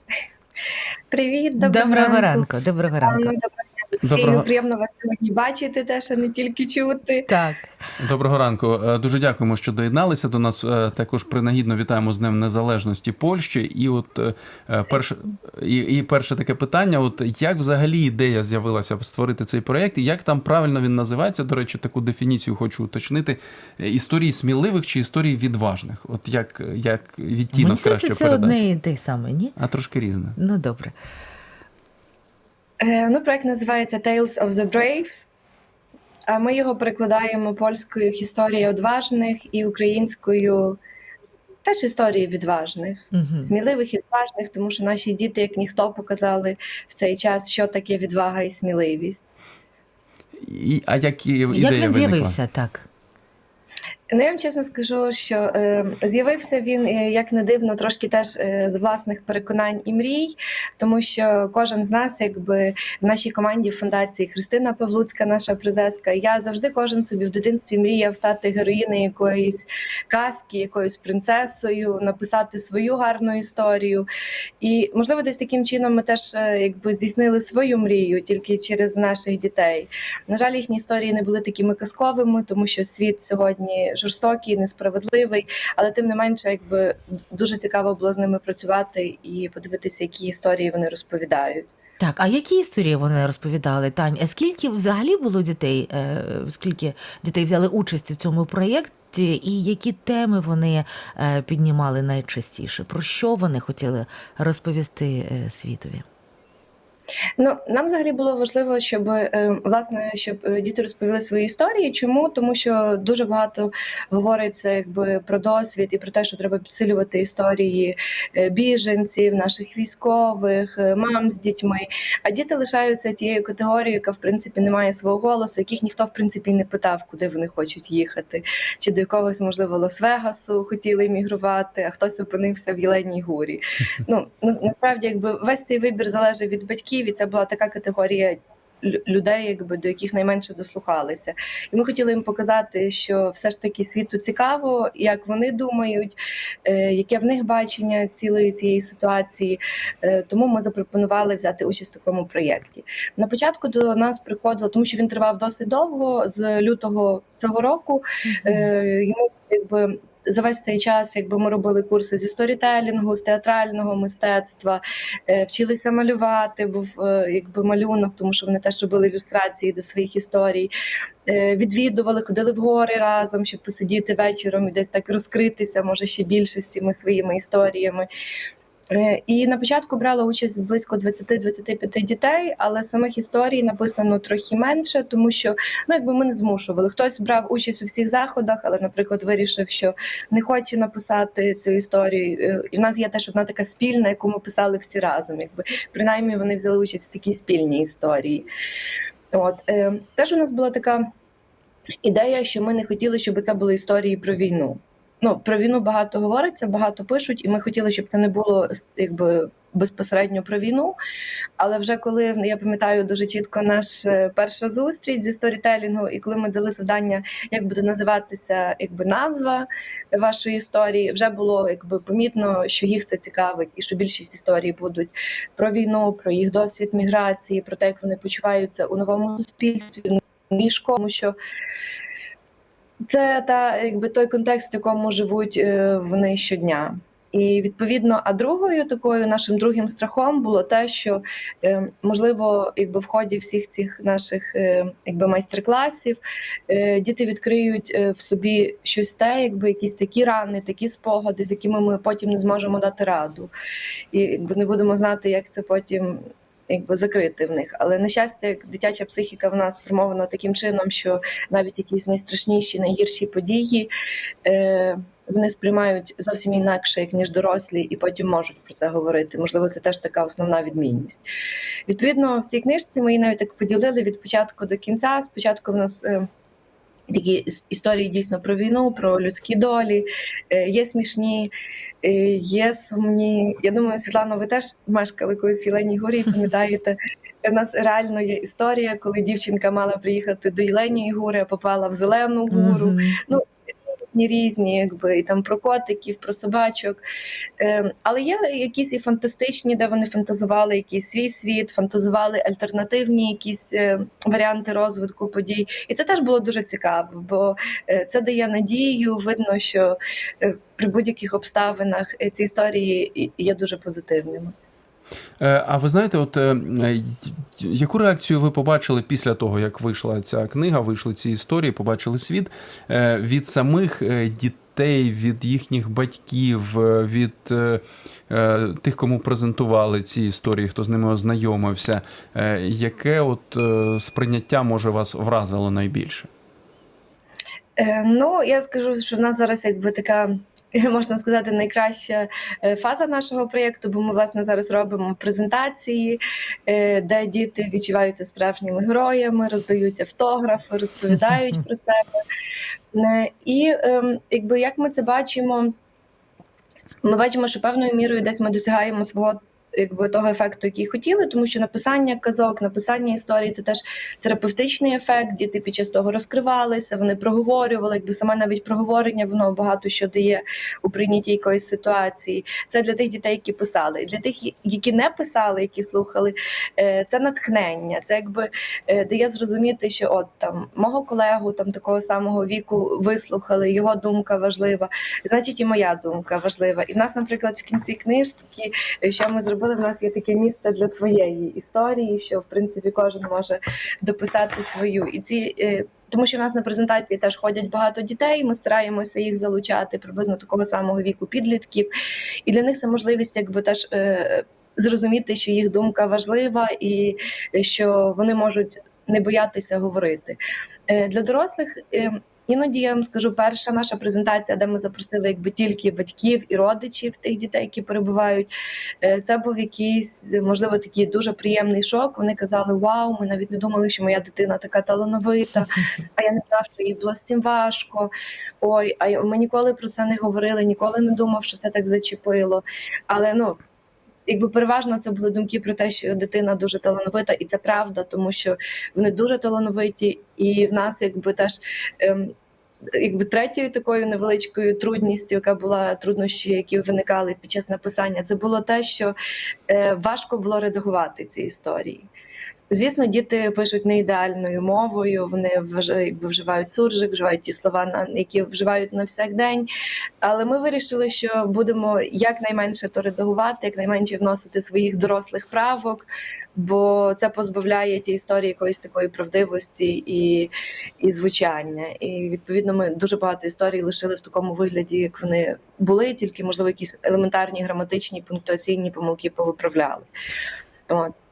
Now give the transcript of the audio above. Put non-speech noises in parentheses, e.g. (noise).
Привіт, доброго, Доброго ранку. Ранку. доброго ранку. Доброго- Доброго... Приємно вас сьогодні бачити теж, а не тільки чути. Так. Доброго ранку. Е, Дуже дякуємо, що доєдналися до нас. Е, Також принагідно вітаємо з Днем Незалежності Польщі. І от е, перше і, і перше таке питання: от як взагалі ідея з'явилася створити цей проєкт, і як там правильно він називається? До речі, таку дефініцію хочу уточнити: історії сміливих чи історії відважних? От як, як Мені відтінок здається, краще це передати? одне і те саме, ні? А трошки різне. Ну добре. Е, ну, проект називається Tales of the Braves. А ми його перекладаємо польською історія одважних і українською теж історії відважних, Угу. сміливих і відважних, тому що наші діти, як ніхто, показали в цей час, що таке відвага і сміливість. І, а як і ідея Як він виникла? з'явився так? Ну, я вам чесно скажу, що е, з'явився він, е, як не дивно, трошки теж е, з власних переконань і мрій, тому що кожен з нас, якби в нашій команді фундації Христина Павлуцька, наша призеска, я завжди кожен собі в дитинстві мріяв стати героїною якоїсь казки, якоюсь принцесою, написати свою гарну історію. І можливо, десь таким чином ми теж е, якби здійснили свою мрію тільки через наших дітей. На жаль, їхні історії не були такими казковими, тому що світ сьогодні жорстокий, несправедливий, але тим не менше, якби дуже цікаво було з ними працювати і подивитися, які історії вони розповідають. Так, а які історії вони розповідали, Тань? А скільки взагалі було дітей? е, Скільки дітей взяли участь у цьому проєкті, і які теми вони е, піднімали найчастіше? Про що вони хотіли розповісти е, світові? Ну нам взагалі було важливо, щоб е, власне щоб е, діти розповіли свої історії. Чому? Тому що дуже багато говориться якби про досвід і про те, що треба підсилювати історії е, біженців, наших військових, мам з дітьми. А діти лишаються тією категорією, яка в принципі не має свого голосу, яких ніхто в принципі не питав, куди вони хочуть їхати, чи до якогось можливо Лас-Вегасу хотіли іммігрувати, а хтось опинився в Єленій Гурі. Ну насправді, якби весь цей вибір залежить від батьків, і це була така категорія. Людей, якби до яких найменше дослухалися, і ми хотіли їм показати, що все ж таки світу цікаво, як вони думають, е, яке в них бачення цілої цієї ситуації. Е, тому ми запропонували взяти участь в такому проєкті. На початку до нас приходило, тому що він тривав досить довго з лютого цього року. Е, йому якби за весь цей час, якби ми робили курси зі сторітелінгу, з театрального мистецтва, е, вчилися малювати, був е, якби малюнок, тому що вони теж робили ілюстрації до своїх історій. Е, Відвідували, ходили в гори разом, щоб посидіти вечором і десь так розкритися, може ще більше з цими своїми історіями. Е, І на початку брала участь близько 20-25 дітей, але самих історій написано трохи менше, тому що ну якби ми не змушували. Хтось брав участь у всіх заходах, але, наприклад, вирішив, що не хоче написати цю історію. Е, І в нас є теж одна така спільна, яку ми писали всі разом. Якби принаймні вони взяли участь в такій спільній історії. От е, теж у нас була така ідея, що ми не хотіли, щоб це були історії про війну. Ну, про війну багато говориться, багато пишуть, і ми хотіли, щоб це не було якби безпосередньо про війну. Але вже коли я пам'ятаю дуже чітко наша перша зустріч зі сторітелінгу, і коли ми дали завдання, як буде називатися якби назва вашої історії, вже було якби помітно, що їх це цікавить, і що більшість історій будуть про війну, про їх досвід міграції, про те, як вони почуваються у новому суспільстві, в мішку, тому що це та якби той контекст, в якому живуть е, вони щодня. І відповідно, а другою такою нашим другим страхом було те, що е, можливо, якби в ході всіх цих наших е, якби майстер-класів діти відкриють в собі щось те, якби якісь такі рани, такі спогади, з якими ми потім не зможемо дати раду, і якби не будемо знати, як це потім. Якби закрити в них, але на щастя, дитяча психіка в нас сформована таким чином, що навіть якісь найстрашніші, найгірші події е, вони сприймають зовсім інакше, як ніж дорослі, і потім можуть про це говорити. Можливо, це теж така основна відмінність. Відповідно, в цій книжці ми її навіть так поділили від початку до кінця. Спочатку в нас е, такі історії дійсно про війну, про людські долі, е, є смішні, е, є сумні. Я думаю, Світлано, ви теж мешкали колись в Єленій горі, пам'ятаєте. У нас реально є історія, коли дівчинка мала приїхати до Єленії гори, а попала в зелену гору Мгм. Різні різні, якби і там про котиків, про собачок. Е, але є якісь і фантастичні, де вони фантазували якийсь свій світ, фантазували альтернативні якісь е, варіанти розвитку подій. І це теж було дуже цікаво, бо е, це дає надію. Видно, що е, при будь-яких обставинах ці історії є дуже позитивними. Е, А ви знаєте, от е, яку реакцію ви побачили після того, як вийшла ця книга, вийшли ці історії, побачили світ е, від самих е, дітей, від їхніх батьків, е, від е, е, тих, кому презентували ці історії, хто з ними ознайомився? Е, Яке от е, сприйняття може вас вразило найбільше? Е, Ну, я скажу, що в нас зараз якби така. (laughs) Можна сказати, найкраща е, фаза нашого проєкту, бо ми власне зараз робимо презентації, е, де діти відчуваються справжніми героями, роздають автографи, розповідають (laughs) про себе. Е, І ем, якби як ми це бачимо, ми бачимо, що певною мірою десь ми досягаємо свого. Якби того ефекту, який хотіли, тому що написання казок, написання історії це теж терапевтичний ефект. Діти під час того розкривалися, вони проговорювали. Якби саме навіть проговорення воно багато що дає у прийнятті якоїсь ситуації. Це для тих дітей, які писали. і Для тих, які не писали, які слухали, е, це натхнення. Це якби е, дає зрозуміти, що от там мого колегу, там такого самого віку вислухали, його думка важлива, значить, і моя думка важлива. І в нас, наприклад, в кінці книжки, е, що ми зробили, в нас є таке місце для своєї історії, що в принципі кожен може дописати свою. І ці е, тому що в нас на презентації теж ходять багато дітей. Ми стараємося їх залучати приблизно такого самого віку підлітків, і для них це можливість, якби теж. е, Зрозуміти, що їх думка важлива, і е, що вони можуть не боятися говорити Е, для дорослих. е, Іноді я вам скажу, перша наша презентація, де ми запросили якби тільки батьків і родичів тих дітей, які перебувають. е, Це був якийсь можливо такий дуже приємний шок. Вони казали: Вау, ми навіть не думали, що моя дитина така талановита. А я не знав, що їй було з цим важко. Ой, а ми ніколи про це не говорили, ніколи не думав, що це так зачепило. Але ну. Якби переважно це були думки про те, що дитина дуже талановита, і це правда, тому що вони дуже талановиті, і в нас якби теж ем, якби третьою такою невеличкою трудністю, яка була труднощі, які виникали під час написання, це було те, що е, важко було редагувати ці історії. Звісно, діти пишуть не ідеальною мовою, вони якби вживають суржик, вживають ті слова, які вживають на всякдень. Але ми вирішили, що будемо якнайменше то редагувати, якнайменше вносити своїх дорослих правок, бо це позбавляє ті історії якоїсь такої правдивості і, і звучання. І відповідно ми дуже багато історій лишили в такому вигляді, як вони були, тільки можливо якісь елементарні граматичні пунктуаційні помилки повиправляли. От.